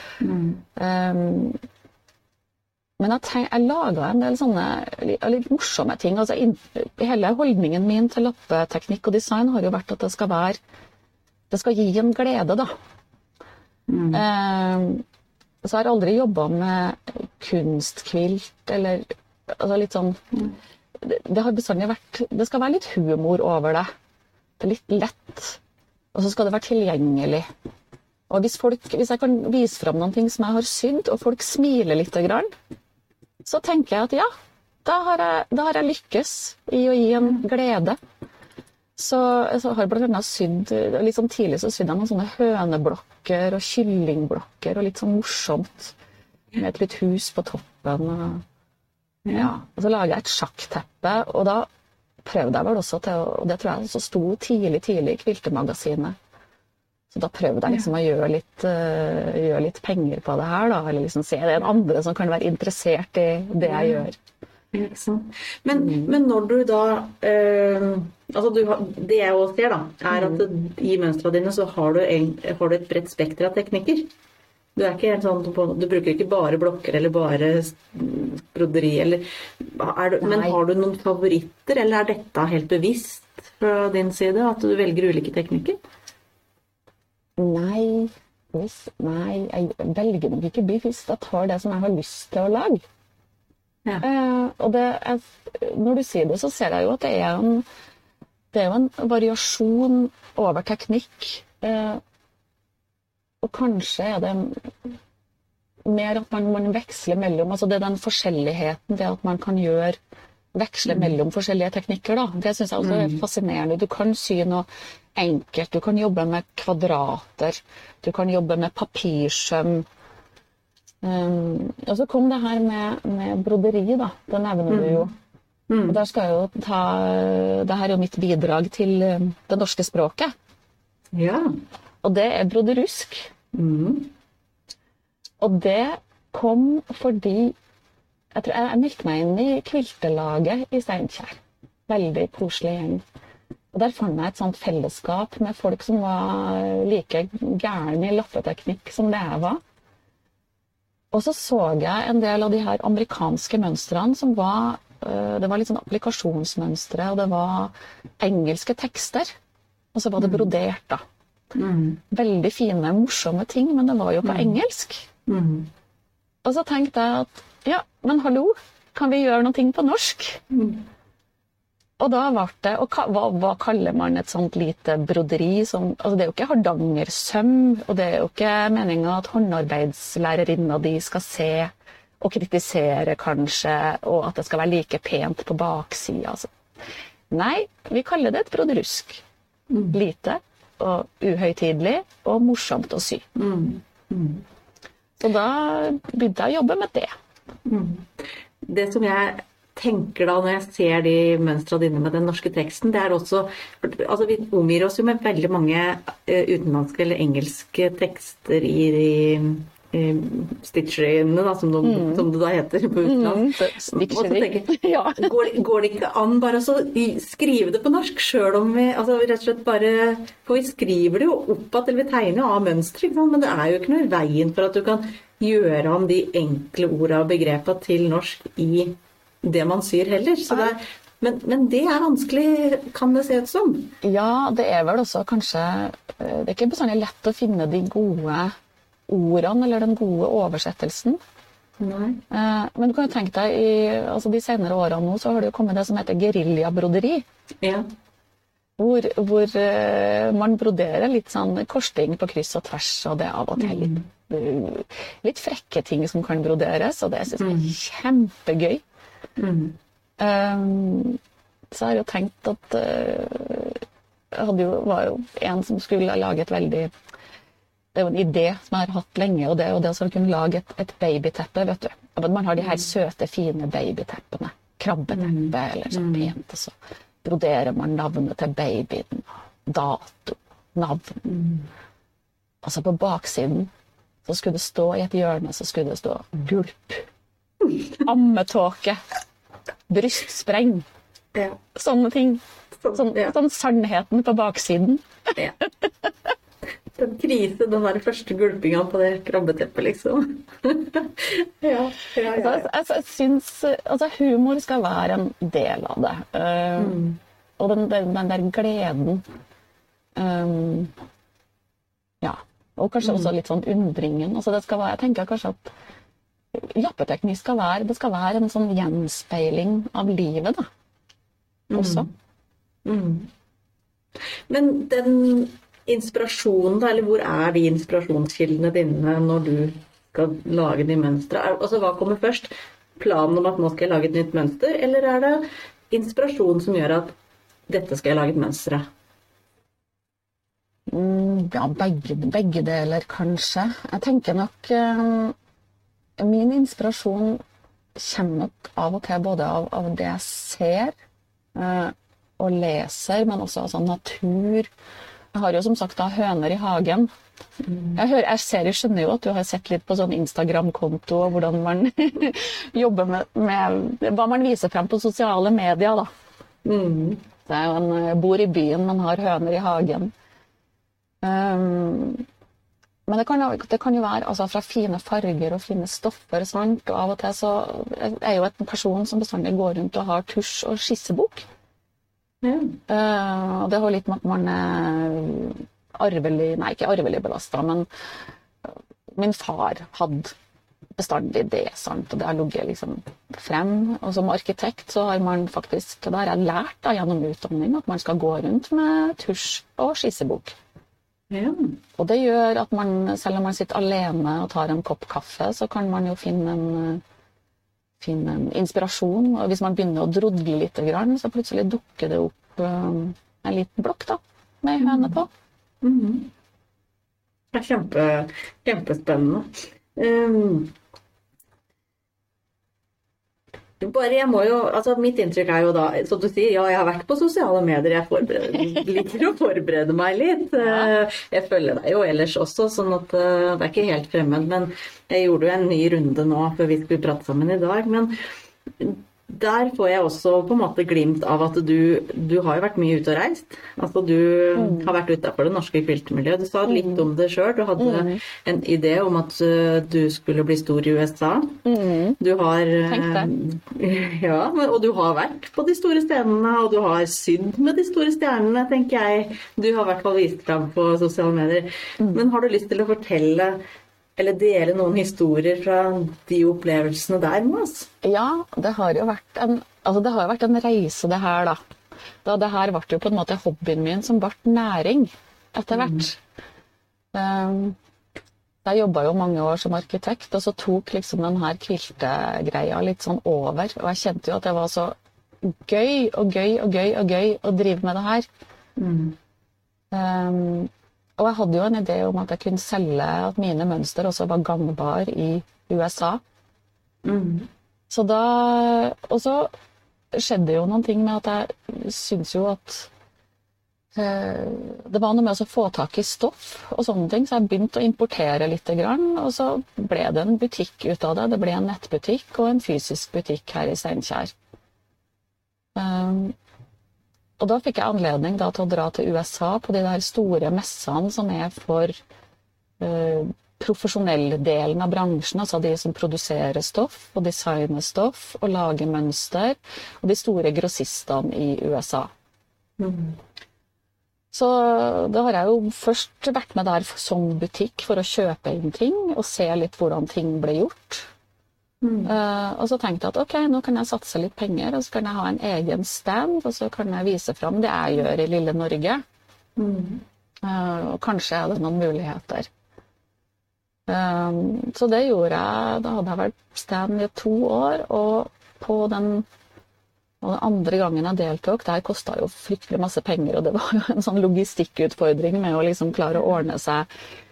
Mm. Um, men jeg, tenk, jeg laga en del sånne litt morsomme ting. Altså, in, hele holdningen min til lappeteknikk og design har jo vært at det skal være Det skal gi en glede, da. Mm. Eh, så jeg har aldri jobba med kunstkvilt eller altså litt sånn det, det, har bestandig vært Det skal være litt humor over det. Det er litt lett. Og så skal det være tilgjengelig. Og hvis, folk, hvis jeg kan vise fram noen ting som jeg har sydd, og folk smiler litt, så tenker jeg at ja, da har jeg, da har jeg lykkes i å gi en glede. Så, så har jeg bl.a. sydd Litt sånn tidlig så sydde jeg noen sånne høneblokker og kyllingblokker og litt sånn morsomt. Med et litt hus på toppen. Og, ja. og så lager jeg et sjakkteppe, og da prøvde jeg vel også til Og det tror jeg også sto tidlig, tidlig i Kviltemagasinet. Så da prøvde jeg liksom å gjøre litt, uh, gjøre litt, penger på det her, da. Eller liksom se det er en andre som kan være interessert i det jeg gjør. Men, men når du da eh, altså du har, Det jeg også ser, da, er at i mønstrene dine så har du, en, har du et bredt spekter av teknikker. Du, er sånn, du bruker ikke bare blokker eller bare mm, broderi, eller er du, Men har du noen favoritter, eller er dette helt bevisst fra din side at du velger ulike teknikker? Nei, hvis, nei, jeg velger nok ikke hvis Jeg tar det som jeg har lyst til å lage. Ja. Eh, og det er, når du sier det, så ser jeg jo at det er en, det er jo en variasjon over teknikk. Eh, og kanskje er det mer at man, man veksler mellom altså Det er den forskjelligheten, det at man kan gjøre veksle mellom forskjellige teknikker. Da. Det syns jeg også er fascinerende. Du kan sy noe enkelt. Du kan jobbe med kvadrater. Du kan jobbe med papirsøm. Um, og så kom det her med, med broderi, da. Det nevner du jo. Og der skal jeg jo ta Det her er jo mitt bidrag til um, det norske språket. Ja. Og det er broderusk. Mm. Og det kom fordi jeg, tror, jeg, jeg meldte meg inn i kviltelaget i Steinkjer. Veldig koselig gjeng. Og der fant jeg et sånt fellesskap med folk som var like gærne i lappeteknikk som det jeg var. Og så så jeg en del av de her amerikanske mønstrene som var øh, Det var litt sånn applikasjonsmønstre, og det var engelske tekster. Og så var det brodert, da. Mm. Veldig fine, morsomme ting, men det var jo på engelsk. Mm. Og så tenkte jeg at ja, men hallo, kan vi gjøre noe på norsk? Og da ble det Og hva, hva, kaller man et sånt lite broderi som altså Det er jo ikke hardangersøm, og det er jo ikke meninga at håndarbeidslærerinna di skal se og kritisere, kanskje, og at det skal være like pent på baksida. Altså. Nei, vi kaller det et broderusk. Lite og uhøytidelig og morsomt å sy. Så da begynte jeg å jobbe med det. Det som jeg tenker da når jeg ser de mønstrene dine med den norske teksten, det er også altså Vi omgir oss jo med veldig mange eh, utenlandske eller engelske tekster i de eh, da, som, de, som det da heter på utenlandsk. Mm. tenker Ja. går, går det ikke an bare å skrive det på norsk, sjøl om vi altså rett og slett bare For vi skriver det jo opp igjen, eller vi tegner av mønstre, men det er jo ikke noe i veien for at du kan gjøre om de enkle orda og begrepa til norsk i det man syr heller. Så det er, men, men det er vanskelig, kan det se ut som. Ja, det er vel også kanskje eh, Det er ikke bestandig lett å finne de gode ordene eller den gode oversettelsen. Nei. Eh, Men du kan jo tenke deg, i altså de senere årene nå så har det jo kommet det som heter geriljabroderi. Ja. Hvor, hvor eh, man broderer litt sånn korsting på kryss og tvers, og det er av og til litt, eh, litt frekke ting som kan broderes, og det syns jeg er kjempegøy. Um, så har jeg jo tenkt at uh, Jeg jo, var jo en som skulle lage et veldig Det er jo en idé som jeg har hatt lenge, og det er jo det å kunne lage et, et babyteppe. vet du. Man har de her søte, fine babyteppene. Krabbeteppe eller sånn pent. Og så broderer man navnet til babyen. Dato, navn. Og så på baksiden så skulle det stå i et hjørne så skulle det stå gulp. Ammetåke. Brystspreng. Ja. Sånne ting. Sånn, ja. sånn sannheten på baksiden. Ja. Den krise, den der første gulpinga på det krabbeteppet, liksom. ja, ja, ja, Altså, jeg, syns altså, humor skal være en del av det. Eh, Og den, den, den der gleden um, Ja. Og kanskje også litt sånn undringen. Altså, det skal være, jeg tenker kanskje at lappeteknikk skal være, det skal være en sånn gjenspeiling av livet, da. Også. Men den inspirasjonen, da, eller hvor er de inspirasjonskildene dine når du skal lage de mønstre? Altså, hva kommer først? Planen om at nå skal jeg lage et nytt mønster, eller er det inspirasjon som gjør at dette skal jeg lage et mønster av? Mm, ja, begge, begge deler, kanskje. Jeg tenker nok eh, Min inspirasjon kommer nok av og til både av, av det jeg ser eh, og leser, men også altså natur. Jeg har jo som sagt da høner i hagen. Jeg, hører, jeg, ser, jeg skjønner jo at du har sett litt på sånn Instagram-konto og hvordan man jobber med, med, hva man viser frem på sosiale medier, da. Mm. Jo en eh, bor i byen, men har høner i hagen. Um, men det kan, det kan, jo være altså, fra fine farger og fine stoffer. Sant? Og av og til så er jo en person som bestandig går rundt og har tusj og skissebok. Ja. Uh, og det har litt med at man er arvelig Nei, ikke arvelig belasta, men min far hadde bestandig det. sant? Og det har ligget liksom frem. Og som arkitekt så har man faktisk Det har jeg lært da, gjennom utdanning, at man skal gå rundt med tusj og skissebok. Ja. Og det gjør at man, selv om man sitter alene og tar en kopp kaffe, så kan man jo finne en, finne en inspirasjon. Og hvis man begynner å drodle litt, så plutselig dukker det opp um, en liten blokk da, med høne på. Mm -hmm. Det er kjempe, kjempespennende. Um, bare, jeg må jo, altså Mitt inntrykk er jo da, som du sier, ja, jeg har vært på sosiale medier. Jeg liker å forberede meg litt. Eh, jeg følger deg jo ellers også, sånn at eh, det er ikke helt fremmed. Men jeg gjorde jo en ny runde nå før vi skulle prate sammen i dag. Men der får jeg også på en måte glimt av at du, du har jo vært mye ute og reist. Altså du mm. har vært utafor det norske kviltemiljøet. Du sa litt mm. om det sjøl. Du hadde mm. en idé om at du skulle bli stor i USA. Mm. Du har Ja, og du har vært på de store stedene, og du har sydd med de store stjernene, tenker jeg. Du har i hvert fall vist fram på sosiale medier. Mm. Men har du lyst til å fortelle eller dele noen historier fra de opplevelsene der med oss? Ja, det har jo vært en, altså det har vært en reise, det her, da. da. Det her ble jo på en måte hobbyen min som ble næring etter hvert. Mm. Um, jeg jobba jo mange år som arkitekt, og så tok liksom den her kviltegreia litt sånn over. Og jeg kjente jo at det var så gøy og gøy og gøy og gøy å drive med det her. Mm. Um, og jeg hadde jo en idé om at jeg kunne selge at mine mønster også var gangbare i USA. Mm. Så da Og så skjedde jo noen ting med at jeg syns jo at eh, det var noe med å få tak i stoff og sånne ting, så jeg begynte å importere litt. Og så ble det en butikk ut av det. Det ble en nettbutikk og en fysisk butikk her i Steinkjer. Og da fikk jeg anledning da, til å dra til USA på de der store messene som er for uh, profesjonelldelen av bransjen, altså de som produserer stoff og designer stoff og lager mønster, og de store grossistene i USA. Mm. Så da har jeg jo først vært med der som butikk for å kjøpe inn ting og se litt hvordan ting ble gjort. Mm. Uh, og så tenkte jeg at ok, nå kan jeg satse litt penger, og så kan jeg ha en egen stand, og så kan jeg vise fram det jeg gjør i lille Norge. Mm. Uh, og kanskje er det noen muligheter. Um, så det gjorde jeg. Da hadde jeg vært stand i to år, og på den, og den andre gangen jeg deltok, der kosta jo fryktelig masse penger, og det var jo en sånn logistikkutfordring med å liksom klare å ordne seg